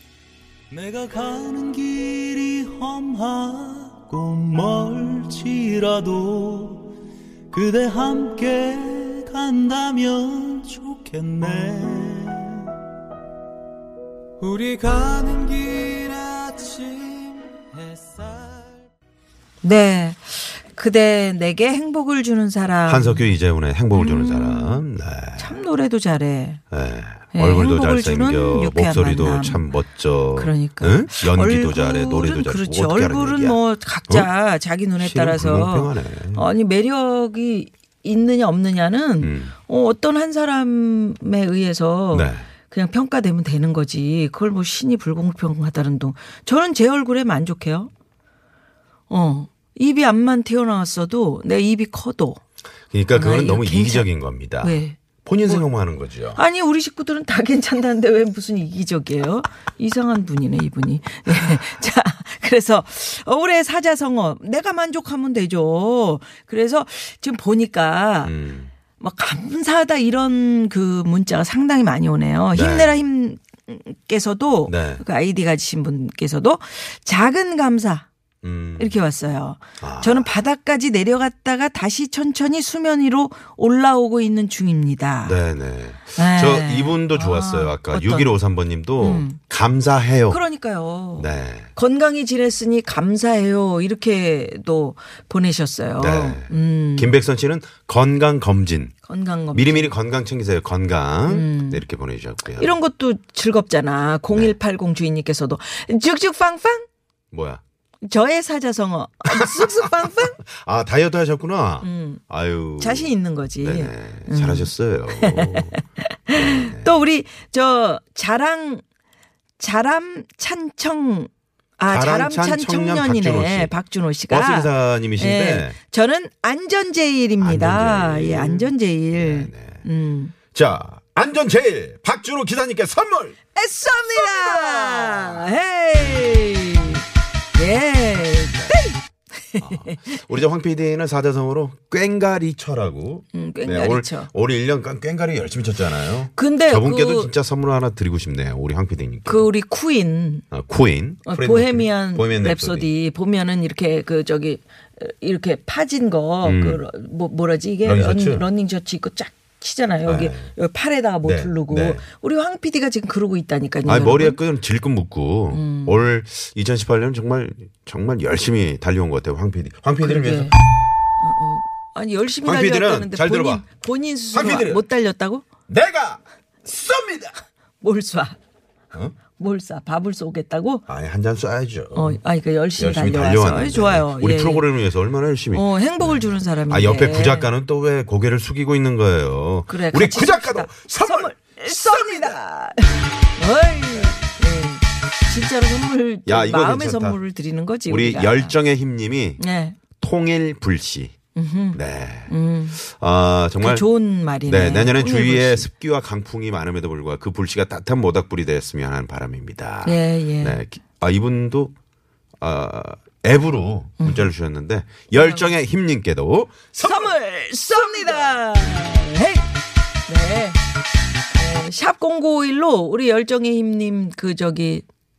내가 가는 길이 험하고 멀지라도 그대 함께 간다면 좋겠네 우리 가는 길 아침 햇살 네. 그대 내게 행복을 주는 사람. 한석규, 이재훈의 행복을 주는 음. 사람. 네. 참 노래도 잘해. 네. 네, 얼굴도 행복을 주는 잘생겨 유쾌한 목소리도 만남. 참 멋져 그러니까 뭐. 응? 연기도 얼굴은 잘해 노래도 잘해 그렇지 어떻게 하는 얼굴은 얘기야? 뭐 각자 자기 눈에 실은 따라서 불공평하네. 아니 매력이 있느냐 없느냐는 음. 어, 어떤 한 사람에 의해서 네. 그냥 평가되면 되는 거지 그걸 뭐 신이 불공평하다는 동 저는 제 얼굴에 만족해요. 어 입이 앞만 튀어나왔어도 내 입이 커도 그러니까 그거는 아, 너무 이거 괜찮- 이기적인 겁니다 왜? 본인 생각만 하는 거죠 아니 우리 식구들은 다 괜찮다는데 왜 무슨 이기적이에요? 이상한 분이네 이분이. 네. 자 그래서 올해 사자성어 내가 만족하면 되죠. 그래서 지금 보니까 음. 뭐 감사하다 이런 그 문자가 상당히 많이 오네요. 네. 힘내라 힘께서도 네. 그 아이디 가지신 분께서도 작은 감사. 음. 이렇게 왔어요. 아. 저는 바닥까지 내려갔다가 다시 천천히 수면 위로 올라오고 있는 중입니다. 네네. 네. 저 이분도 좋았어요. 아, 아, 까 어떤- 6153번님도 음. 감사해요. 그러니까요. 어. 네. 건강히 지냈으니 감사해요. 이렇게도 보내셨어요. 네. 음, 김백선 씨는 건강 검진. 건강 검 미리미리 건강 챙기세요. 건강. 네, 이렇게 보내주셨고요. 음. 이런 것도 즐겁잖아. 0180 주인님께서도 쭉쭉빵빵 뭐야? 저의 사자성어 쑥쑥빵빵 아 다이어트 하셨구나. 음. 아유. 자신 음. 그러니까. 있는 거지. 네네. 잘하셨어요. 네네. 또 우리 저 자랑 자람 찬청 아 자람 찬 자람찬 청년 청년이네 박준호 씨. 박준호 씨가 버스 기사님이신데. 예, 저는 안전제일입니다. 안전제일. 예, 안전제일. 네네. 음. 자 안전 제일 박준호 기사님께 선물. 애쏩니다. 헤이. 예. 우리 저황 PD는 사자성어로 꽹가리쳐라고. 네, 음, 꽹가리쳐. 올, 올 1년간 꽹가리 열심히 쳤잖아요. 근데 저분께도 그- 진짜 선물 하나 드리고 싶네요. 우리 황 PD님께. 그 우리 쿠인 아, 코인. 어, 프레드 보헤미안, 머큐리. 보헤미안 랩소디. 보면은 이렇게 그 저기 이렇게 파진 거 음. 그 뭐, 뭐라지 이게 러닝 런- 셔츠? 러닝 셔츠 입고 쫙 치잖아요. 여기, 네. 여기 팔에다가 뭐 네, 두르고 네. 우리 황 PD가 지금 그러고 있다니까요. 아 여러분. 음. 머리에 끈 질끈 묶고 올 2018년 정말 정말 열심히 달려온 것 같아요 황 PD. 황 PD를 그러게. 위해서 아니 열심히 황 PD는 달렸다는데 잘 본인 들어봐. 본인 스스로 PD는 못 달렸다고? 내가 쏩니다. 뭘 쏴? 어? 뭘 쏴? 밥을 쏘겠다고? 아니 한 잔 쏴야죠. 어, 아니 그 열심히, 음. 열심히 달려와서 달려왔는데 네. 좋아요. 우리 예, 예. 프로그램을 위해서 얼마나 열심히. 어, 행복을 주는 사람인데. 아 옆에 구작가는 또 왜 고개를 숙이고 있는 거예요. 그래, 우리 같이 구작가도 쏩시다. 선물. 쏩니다. 어이, 예. 진짜로 선물 야, 이거 마음의 괜찮다. 선물을 드리는 거지. 우리 우리가. 열정의 힘님이 네. 통일 불시. 네. 아 그 정말 좋은 말이네. 네, 내년엔 오늘 주위에 불씨. 습기와 강풍이 많음에도 불구하고 그 불씨가 따뜻한 모닥불이 되었으면 하는 바람입니다. 예, 예. 네. 기- 아, 이분도, 아, 앱으로 음. 문자를 주셨는데, 열정의 힘님께도 선물 쏩니다. 헤이. 네. 네. 샵 0951로 우리 열정의 힘님 그 저기